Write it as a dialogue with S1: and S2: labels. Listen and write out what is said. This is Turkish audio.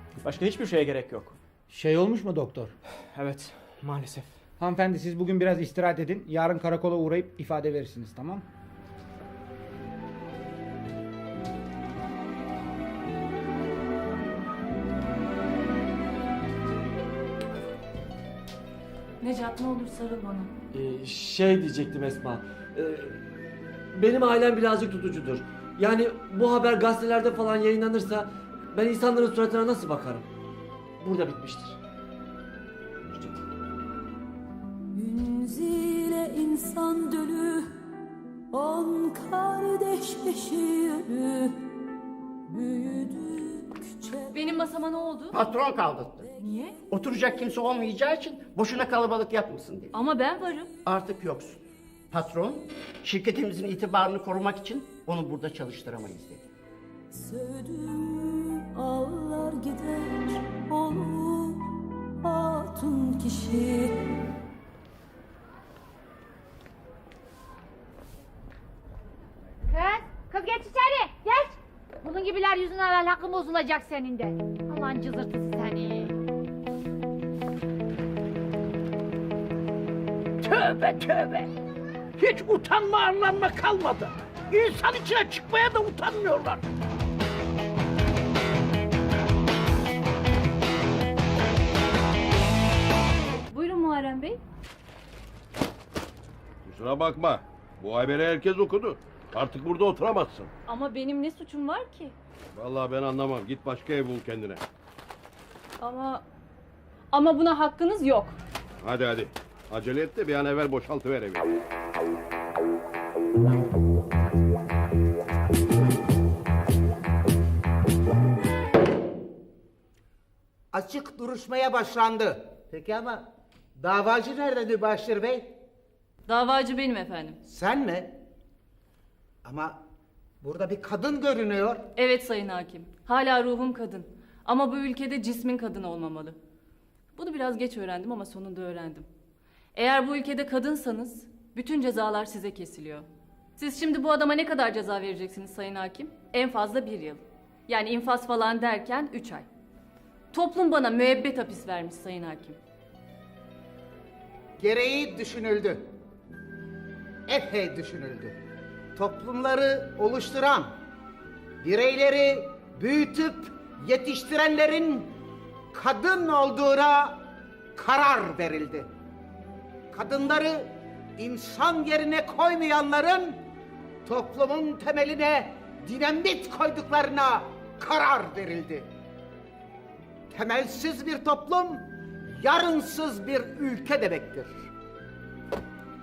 S1: Başka hiçbir şeye gerek yok.
S2: Şey olmuş mu doktor?
S1: Evet, maalesef.
S2: Hanımefendi siz bugün biraz istirahat edin. Yarın karakola uğrayıp ifade verirsiniz tamam mı?
S3: Necat ne olur sarıl bana.
S4: Ee, şey diyecektim Esma. Ee, benim ailem birazcık tutucudur. Yani bu haber gazetelerde falan yayınlanırsa ben insanların suratına nasıl bakarım? Burada bitmiştir.
S5: Münzile insan dölü On kardeş yürü Büyüdükçe
S3: Benim masama ne oldu?
S6: Patron kaldırdı.
S3: Niye?
S6: Oturacak kimse olmayacağı için boşuna kalabalık yapmasın diye.
S3: Ama ben varım.
S6: Artık yoksun. Patron, şirketimizin itibarını korumak için onu burada çalıştıramayız dedi.
S5: Sövdüm ağlar gider Olur hatun kişi
S7: Kız, kız geç içeri, geç. Bunun gibiler yüzünden ahlakın bozulacak senin de. Aman cızırtısı seni.
S8: Tövbe tövbe. Hiç utanma arlanma kalmadı. İnsan içine çıkmaya da utanmıyorlar.
S9: Kusura bakma. Bu haberi herkes okudu. Artık burada oturamazsın.
S3: Ama benim ne suçum var ki?
S9: Vallahi ben anlamam. Git başka ev bul kendine.
S3: Ama ama buna hakkınız yok.
S9: Hadi hadi. Acele et de bir an evvel boşaltıver evi.
S10: Açık duruşmaya başlandı. Peki ama davacı nerede Mübaşir Bey?
S3: Davacı benim efendim.
S10: Sen mi? Ama burada bir kadın görünüyor.
S3: Evet sayın hakim. Hala ruhum kadın. Ama bu ülkede cismin kadın olmamalı. Bunu biraz geç öğrendim ama sonunda öğrendim. Eğer bu ülkede kadınsanız bütün cezalar size kesiliyor. Siz şimdi bu adama ne kadar ceza vereceksiniz sayın hakim? En fazla bir yıl. Yani infaz falan derken üç ay. Toplum bana müebbet hapis vermiş sayın hakim.
S10: Gereği düşünüldü. Epey düşünüldü. Toplumları oluşturan, bireyleri büyütüp yetiştirenlerin kadın olduğuna karar verildi. Kadınları insan yerine koymayanların toplumun temeline dinamit koyduklarına karar verildi. Temelsiz bir toplum, yarınsız bir ülke demektir.